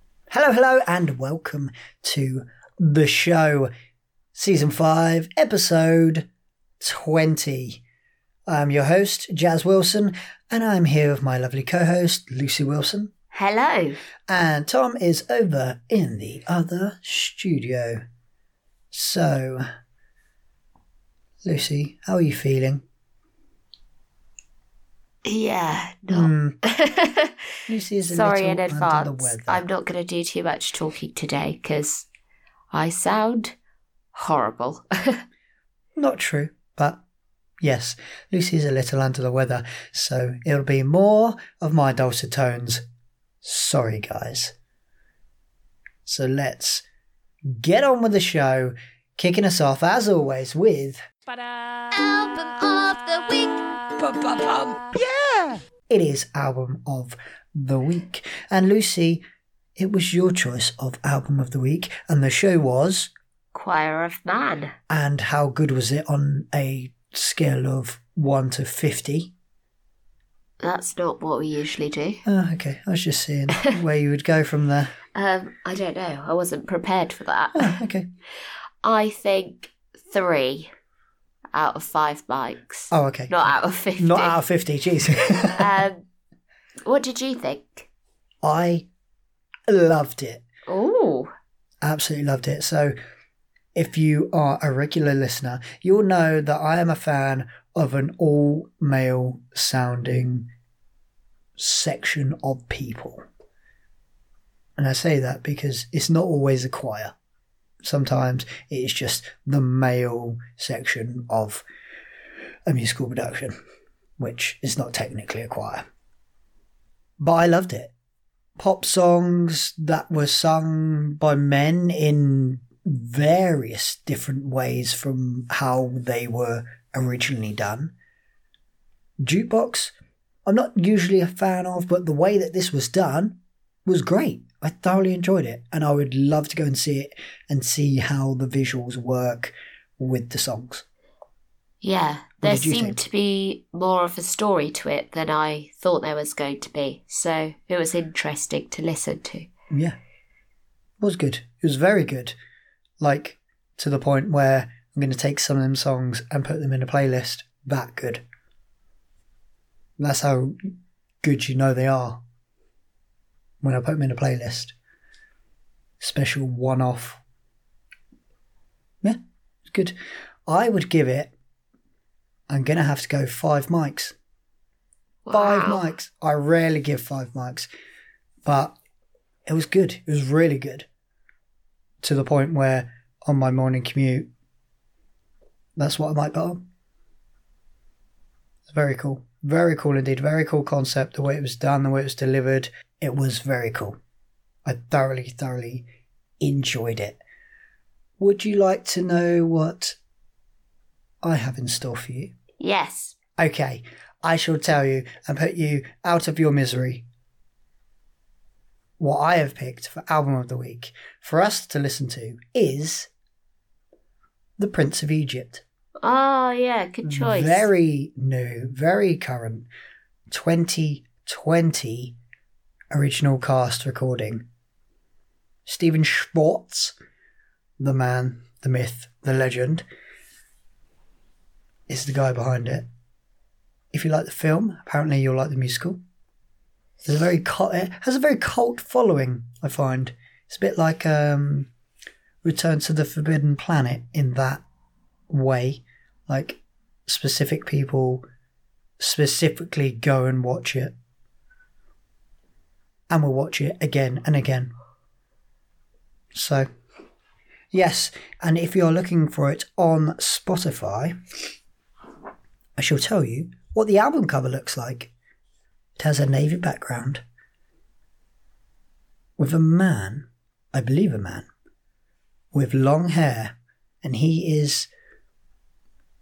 Hello, hello, and welcome to the show, season five, episode 20. I'm your host, Jaz Wilson, and I'm here with my lovely co host, Lucie Wilson. Hello. And Tom is over in the other studio. So, Lucie, how are you feeling? Yeah, no. Hmm. Lucie is a Sorry little in advance. I'm not going to do too much talking today because I sound horrible. Not true, but yes, Lucie's a little under the weather, so it'll be more of my dulcet tones. Sorry, guys. So let's get on with the show, kicking us off as always with Album of the week. It is album of the week. And Lucie, it was your choice of album of the week, and the show was. Choir of Man. And how good was it on a scale of 1 to 50? That's not what we usually do. Oh, okay. I was just seeing where you would go from there. Um, I don't know. I wasn't prepared for that. Oh, okay. I think three out of five bikes. Oh, okay. Not out of 50. Not out of 50, jeez. um, what did you think? I loved it. Oh, Absolutely loved it. So, if you are a regular listener, you'll know that I am a fan of an all male sounding section of people. And I say that because it's not always a choir. Sometimes it is just the male section of a musical production, which is not technically a choir. But I loved it. Pop songs that were sung by men in various different ways from how they were originally done. Jukebox, I'm not usually a fan of, but the way that this was done was great. I thoroughly enjoyed it, and I would love to go and see it and see how the visuals work with the songs. yeah. There seemed think? to be more of a story to it than I thought there was going to be. So it was interesting to listen to. Yeah. It was good. It was very good. Like, to the point where I'm going to take some of them songs and put them in a playlist. That good. That's how good you know they are when I put them in a playlist. Special one off. Yeah, it's good. I would give it, I'm going to have to go five mics. Wow. Five mics. I rarely give five mics, but it was good. It was really good. To the point where on my morning commute, that's what I might put on. It's very cool. Very cool indeed. Very cool concept. The way it was done, the way it was delivered. It was very cool. I thoroughly, thoroughly enjoyed it. Would you like to know what I have in store for you? Yes. Okay, I shall tell you and put you out of your misery. What I have picked for album of the week for us to listen to is The Prince of Egypt. Oh, yeah. Good choice. Very new, very current 2020 original cast recording. Stephen Schwartz, the man, the myth, the legend, is the guy behind it. If you like the film, apparently you'll like the musical. There's a very cult, it has a very cult following. I find it's a bit like um, Return to the Forbidden Planet in that way. Like specific people specifically go and watch it, and we'll watch it again and again. So, yes, and if you're looking for it on Spotify, I shall tell you what the album cover looks like. It has a navy background with a man, I believe a man, with long hair, and he is